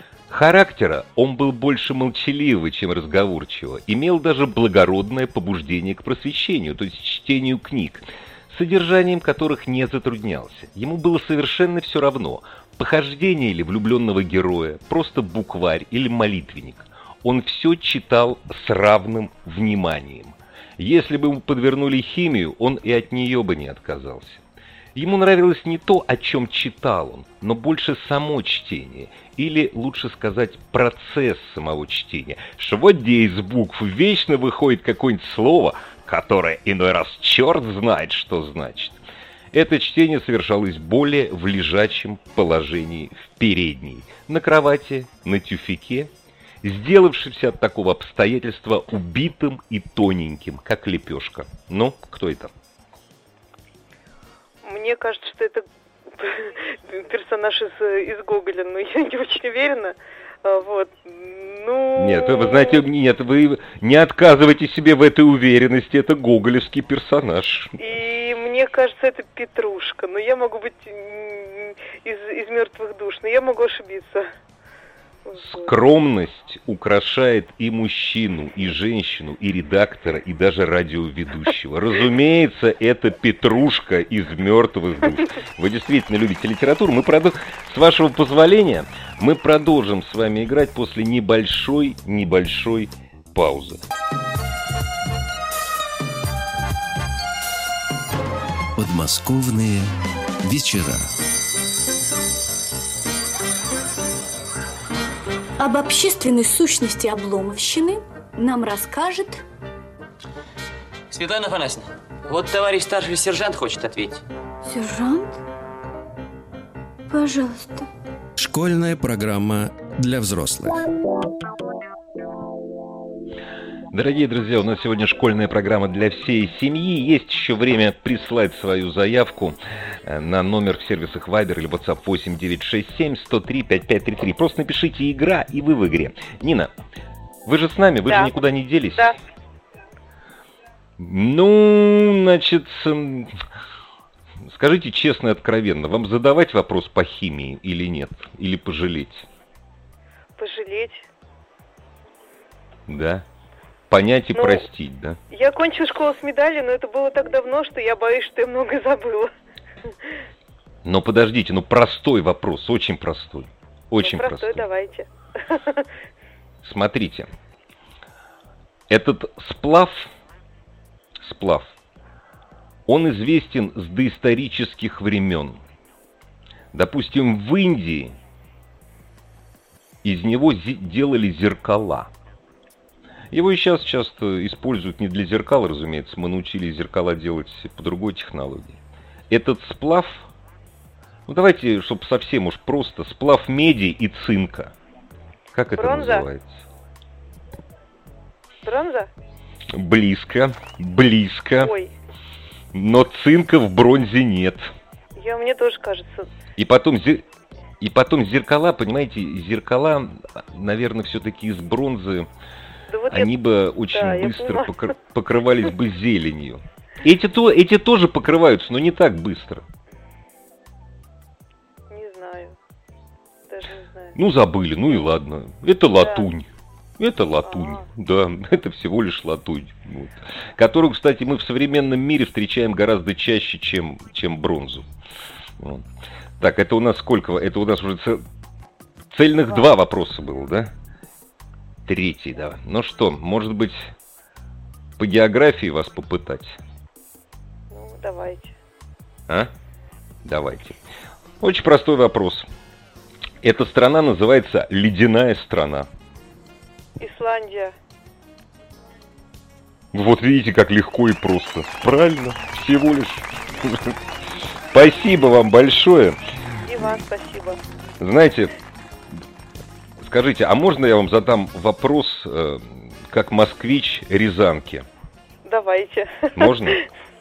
Характера он был больше молчаливый, чем разговорчивый, имел даже благородное побуждение к просвещению, то есть чтению книг, содержанием которых не затруднялся. Ему было совершенно все равно, похождение или влюбленного героя, просто букварь или молитвенник. Он все читал с равным вниманием. Если бы ему подвернули химию, он и от нее бы не отказался. Ему нравилось не то, о чем читал он, но больше само чтение, или, лучше сказать, процесс самого чтения. Что вот где из букв вечно выходит какое-нибудь слово, которое иной раз черт знает, что значит. Это чтение совершалось более в лежачем положении в передней, на кровати, на тюфике сделавшийся от такого обстоятельства убитым и тоненьким, как лепешка. Ну, кто это? Мне кажется, что это персонаж из, из Гоголя, но я не очень уверена. А, вот. Ну... Нет, вы знаете, нет, вы не отказывайте себе в этой уверенности, это гоголевский персонаж. И мне кажется, это Петрушка, но я могу быть из, из мертвых душ, но я могу ошибиться. Скромность украшает и мужчину, и женщину, и редактора, и даже радиоведущего. Разумеется, это Петрушка из мертвых душ. Вы действительно любите литературу. Мы продолжим, с вашего позволения, мы продолжим с вами играть после небольшой, небольшой паузы. Подмосковные вечера. Об общественной сущности обломовщины нам расскажет... Светлана Афанасьевна, вот товарищ старший сержант хочет ответить. Сержант? Пожалуйста. Школьная программа для взрослых. Дорогие друзья, у нас сегодня школьная программа для всей семьи. Есть еще время прислать свою заявку на номер в сервисах Viber или WhatsApp 8967 103 5533. Просто напишите «Игра» и вы в игре. Нина, вы же с нами, вы да. же никуда не делись. Да. Ну, значит, скажите честно и откровенно, вам задавать вопрос по химии или нет? Или пожалеть? Пожалеть. Да понять и ну, простить, да? Я кончила школу с медалью, но это было так давно, что я боюсь, что я многое забыла. Но подождите, ну простой вопрос, очень простой. Очень ну, простой. простой. давайте. Смотрите. Этот сплав, сплав, он известен с доисторических времен. Допустим, в Индии из него делали зеркала – его и сейчас часто используют не для зеркал, разумеется. Мы научились зеркала делать по другой технологии. Этот сплав, ну давайте, чтобы совсем уж просто, сплав меди и цинка. Как Бронза? это называется? Бронза? Близко, близко. Ой. Но цинка в бронзе нет. Я, мне тоже кажется. И потом, И потом зеркала, понимаете, зеркала, наверное, все-таки из бронзы, да вот они я... бы очень да, быстро покр... покрывались бы зеленью. Эти, то, эти тоже покрываются, но не так быстро. Не знаю. Даже не знаю. Ну, забыли, ну и ладно. Это латунь. Да. Это латунь, А-а-а. да, это всего лишь латунь, вот. которую, кстати, мы в современном мире встречаем гораздо чаще, чем, чем бронзу. Вот. Так, это у нас сколько? Это у нас уже цел... цельных два. два вопроса было, да? Третий, да. Ну что, может быть, по географии вас попытать? Давайте. А? Давайте. Очень простой вопрос. Эта страна называется ледяная страна. Исландия. Вот видите, как легко и просто. Правильно, всего лишь. Спасибо вам большое. И вам спасибо. Знаете, скажите, а можно я вам задам вопрос, э, как москвич Рязанки? Давайте. Можно?